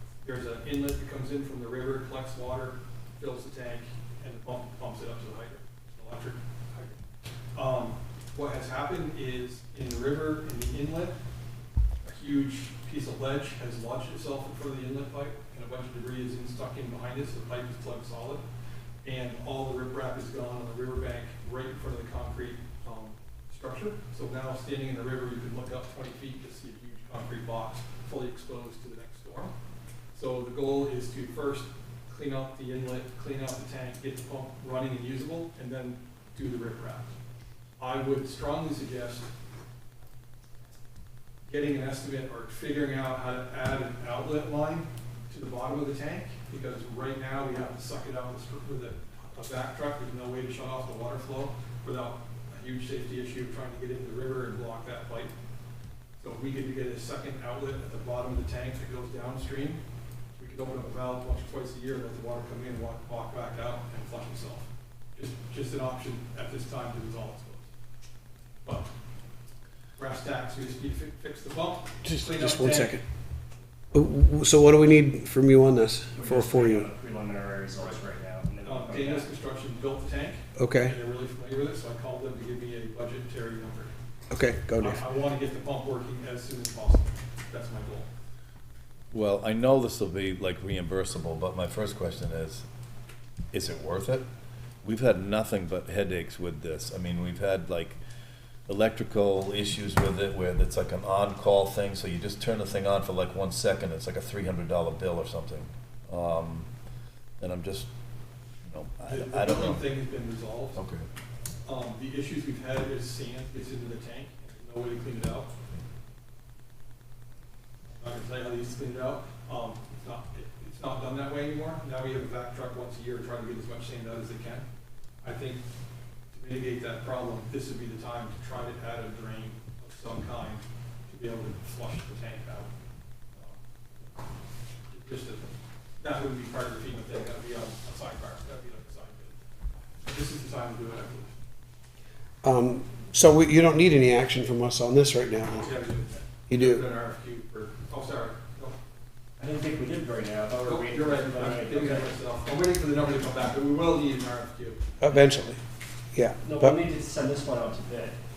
There's an inlet that comes in from the river, collects water, fills the tank, and the pump pumps it up to the hydrant, It's an electric hydrant. Um, what has happened is in the river, in the inlet, a huge piece of ledge has launched itself in front of the inlet pipe, and a bunch of debris is in- stuck in behind it, so the pipe is plugged solid. And all the riprap is gone on the riverbank, right in front of the concrete, um, structure. So now, standing in the river, you can look up twenty feet to see a huge concrete box fully exposed to the next storm. So the goal is to first clean out the inlet, clean out the tank, get the pump running and usable, and then do the riprap. I would strongly suggest getting an estimate or figuring out how to add an outlet line to the bottom of the tank, because right now we have to suck it out with str- with a, a back truck, there's no way to shut off the water flow without a huge safety issue of trying to get into the river and block that pipe. So if we could get a second outlet at the bottom of the tank that goes downstream, we could open up a valve once or twice a year, let the water come in, walk, walk back out and flush itself. Just, just an option at this time to resolve it. But brass tacks, we just need to fi- fix the pump, Just, Clean just up one tank. second. Uh, w- So what do we need from you on this, We're for, just for waiting you? on the Preliminary results right now. and then we'll Um, come Dana's back. Construction built the tank, Okay, and they're really familiar with it, so I called them to give me a budgetary number. okay, go Dave. I, I wanna get the pump working as soon as possible, that's my goal. Well, I know this will be like reimbursable, but my first question is, is it worth it? We've had nothing but headaches with this. I mean, we've had like electrical issues with it where it's like an on-call thing, so you just turn the thing on for like one second, it's like a three hundred dollar bill or something. Um, and I'm just, you know, The- I, I The don't know. billing thing has been resolved, Okay. um, the issues we've had is sand gets into the tank, and there's no way to clean it out. I'm not gonna tell you how they used to clean it out, um, it's not, it- it's not done that way anymore, now we have a vac truck once a year trying to get as much sand out as they can. I think to mitigate that problem, this would be the time to try to add a drain of some kind to be able to flush the tank out. Um, Just, a- that wouldn't be part of the FEMA thing, that'd be on a side part, that'd be like a side bid. This is the time to do it, I believe. Um, so we, you don't need any action from us on this right now. then? Yeah, we do. You Put do. an RFQ for, oh, sorry. No, I didn't think we did right now, I thought we were no, waiting. You're for right, the I'm preliminary. thinking of myself. I'm waiting for the number to come back, but we will need an RFQ. Eventually. Yeah. No, but- we'll need to send this one out to bid.